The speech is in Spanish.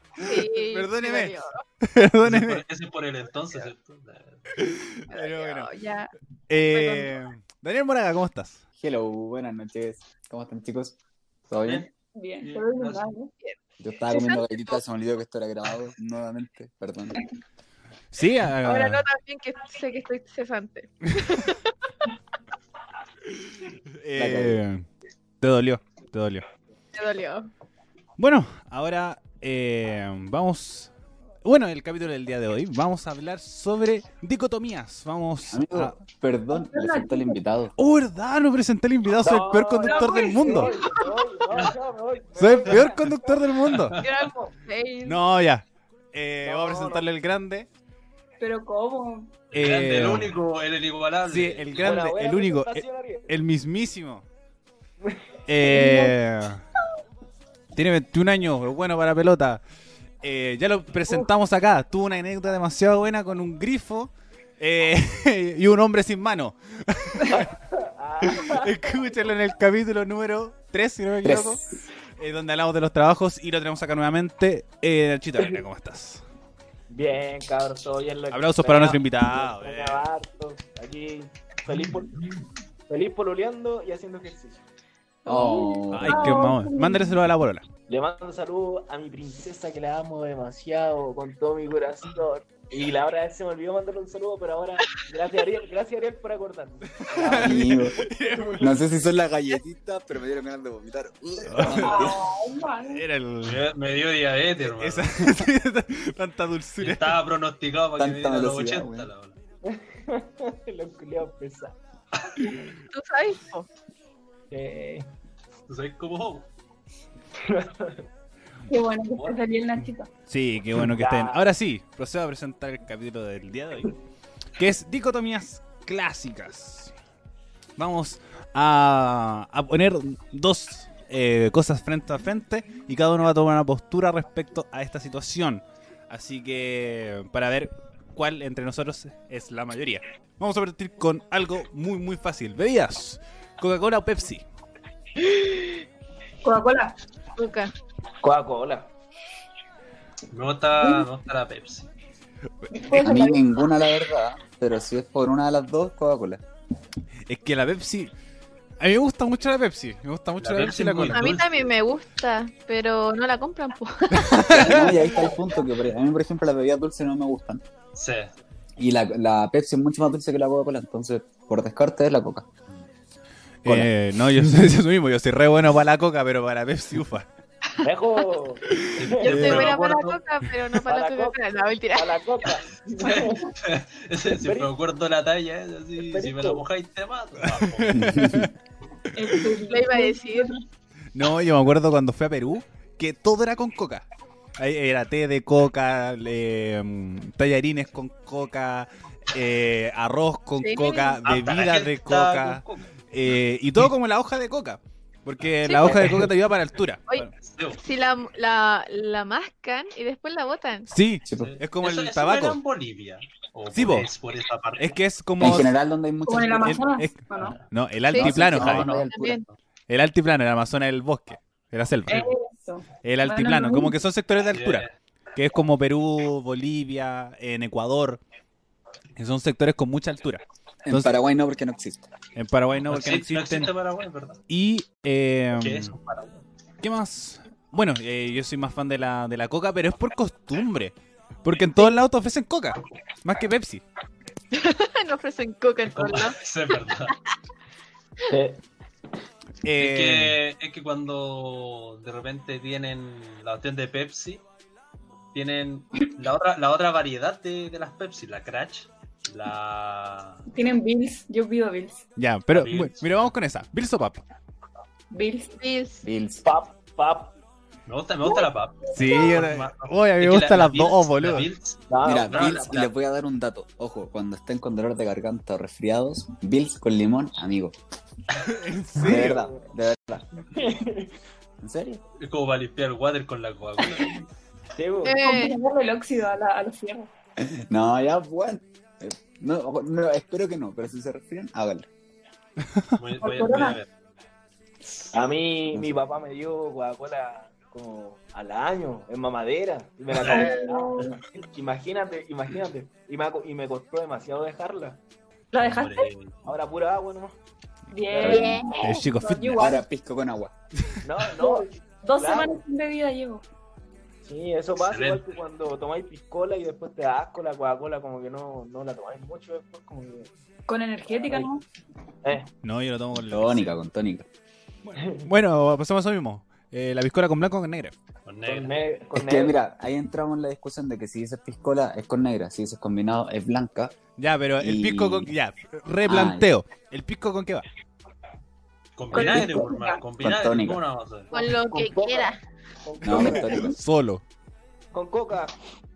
Sí, Perdóneme. sí, Ese es Perdóneme. por- ese es por el entonces. ¿cierto? me dolió, Pero me bueno. dolió, Ya. Eh, Daniel Moraga, ¿cómo estás? Hello, buenas noches. ¿Cómo están, chicos? ¿Todo bien? Bien, Bien, todo bien, gracias. ¿no? Yo estaba comiendo galletitas, se me olvidó que esto era grabado nuevamente. Perdón. Sí, ah, Ahora no también que sé que estoy cesante. eh, te dolió, te dolió. Me dolió. Bueno, ahora eh, vamos. Bueno, el capítulo del día de hoy vamos a hablar sobre dicotomías. Vamos Amigo, a. perdón, le faltó el invitado. ¡Oh, verdad! No presenté al invitado, soy el peor No, conductor no, del pues, mundo. Me voy, me voy, no, me voy, me Soy el voy. peor conductor del mundo. Gran fail. No, ya. Eh, No, Vamos a presentarle el grande. Pero ¿cómo? El grande, el Eh, único, el inigualable. Sí, el Buena, grande, buena el único, el, presentación, Ariel. el mismísimo. Eh, tiene 21 años, es bueno para pelota. Eh, ya lo presentamos acá. Tuvo una anécdota demasiado buena con un grifo eh, y un hombre sin mano. Ah, Escúchalo en el capítulo número 3, si no me equivoco, Tres. eh, donde hablamos de los trabajos y lo tenemos acá nuevamente. Eh, Chito Arena, ¿cómo estás? Bien, cabrón, todo bien. lo que Aplausos para nuestro invitado. esperaba. Bien, eh. harto, Aquí, feliz, por, feliz pololeando y haciendo ejercicio. Oh. Ay, qué mamón. Mándale saludos a la bolola. Le mando saludos a mi princesa que la amo demasiado con todo mi corazón. Y la verdad se me olvidó mandarle un saludo, pero ahora gracias Ariel, gracias Ariel por acordarme. Amigo. No sé si son las galletitas, pero me dieron ganas de vomitar. Ah. Ay, man. Era el. Me- Me dio diabetes, hermano. Esa, tanta Y dulzura. Estaba pronosticado para que me Tanta diera los velocidad, 80. weón. la verdad. Los culiados pesados. ¿Tú sabes? po? Eh, ¿Tú sabes cómo? Qué bueno que esté feliz el Nachito. Sí, qué bueno que estén. Ahora sí, procedo a presentar el capítulo del día de hoy, que es dicotomías clásicas. Vamos a, a poner dos eh, cosas frente a frente y cada uno va a tomar una postura respecto a esta situación. Así que para ver cuál entre nosotros es la mayoría. Vamos a partir con algo muy muy fácil. Bebidas. Coca-Cola o Pepsi. Coca-Cola. Coca. Coca-Cola. Me gusta, me gusta la Pepsi. Eh, A mí ninguna, la verdad. Pero si es por una de las dos, Coca-Cola. Es que la Pepsi. A mí me gusta mucho la Pepsi. Me gusta mucho la, La Pepsi Pepsi y la es muy cola. A mí Dulce. también me gusta, pero no la compran, po. No, y ahí está el punto. que por- e-, A mí, por ejemplo, las bebidas dulces no me gustan. Sí. Y la, la Pepsi es mucho más dulce que la Coca-Cola. Entonces, por descarte, es la Coca. Cola. Eh, no, yo soy eso mismo. Yo soy re bueno para la coca, pero para Pepsi, ufa. Dejo Yo Pero soy me buena para la acuerdo- coca, pero no para la Para la Coca-Cola. No, mentira. a la copa. Siempre me acuerdo la talla, ¿eh? Así, si me la mojáis te mato. Ah, po. Este, Lo iba a decir. No, yo me acuerdo cuando fui a Perú que todo era con coca. Ahí Era té de coca, eh, mm, tallarines con coca, eh, arroz con Sí. coca, Hasta la bebidas gente de estaba coca, con coca. eh, y todo como la hoja de coca. Porque Sí, la pues. hoja de coca te ayuda para altura. Oye. Sí, po. Si la, la, la mascan y después la botan. Sí, Sí, pues. es como Eso- el eso no era tabaco. en Bolivia. O Sí, por, po. es- por esa parte. Es que es En como... general, donde hay muchas. Como en el es- Amazonas. es- ¿o no? no, el No, sí, altiplano, sí, no, Javi. no hay altura. También. El altiplano, el Amazonas, el bosque, la selva. Eh, Eso. El Bueno, altiplano, no. como que son sectores de Sí, altura, que es como Perú, Bolivia, en Ecuador, que son sectores con mucha altura. En Paraguay no, porque no existe. En Paraguay no, No porque no existe, no existen. existe Paraguay, ¿verdad? Y, eh, Que es un Paraguay. ¿qué más? Bueno, eh, yo soy más fan de la, de la coca, pero es por costumbre. Porque en todos lados te ofrecen coca, más que Pepsi. No ofrecen coca en todos lados. Eso es verdad. Eh, Es, Eh, que, es que cuando de repente tienen la opción de Pepsi, tienen la otra, la otra variedad de, de las Pepsi, la Crash, la... Tienen Bills. Yo pido Bills. Ya, pero Bills. bueno, mira, vamos con esa. Bills o Pap. Bills. Bills. Bills. pap, pap. Me gusta, me gusta la pap. Sí, Uy, a mí me gustan las dos, boludo. Ah, No, Mira, no, Bills, no, y les voy a dar un dato. Ojo, cuando estén con dolor de garganta o resfriados, Bills con limón, amigo. ¿En De verdad, de verdad. ¿En serio? Es como para limpiar el water con la Coca-Cola. sí, pues. bo. Eh, Comprarle el óxido a, la- a los fierros. No, ya, bueno. Eh, No, ojo, no, espero que no, pero si se resfrían, háganlo. Voy, voy- voy a ver. A mí, mi papá me dio Coca-Cola como al año, en mamadera. Y me la compró. imagínate, imagínate. Y me, y me costó demasiado dejarla. ¿La dejaste? Hombre, Ahora pura agua nomás. Bien. El chico Yo fit. igual. Ahora pisco con agua. No, no. Dos Claro. semanas sin bebida llevo. Sí, eso pasa igual Excelente. que cuando tomáis piscola y después te da asco la Coca-Cola, como que no, no la tomáis mucho después, como que... Con energética, ¿no? Eh, No, yo lo tomo con Tónica, con tónica. Bueno, pasemos a lo mismo. Eh, la piscola con blanco o con negra. con con, negro. ne- con Es que negro. mira, ahí entramos en la discusión de que si dices piscola es con negra, si dices combinado es blanca. Ya, pero el Y- pisco con. Ya, replanteo. Ah, ¿El pisco con qué va? Con Con vinagre, tónica. por hermano, Con Con vinagre, tónica. ¿cómo no vamos a hacer? con lo que Coca, quiera. Con, No, con coca, tónica. Solo. con coca.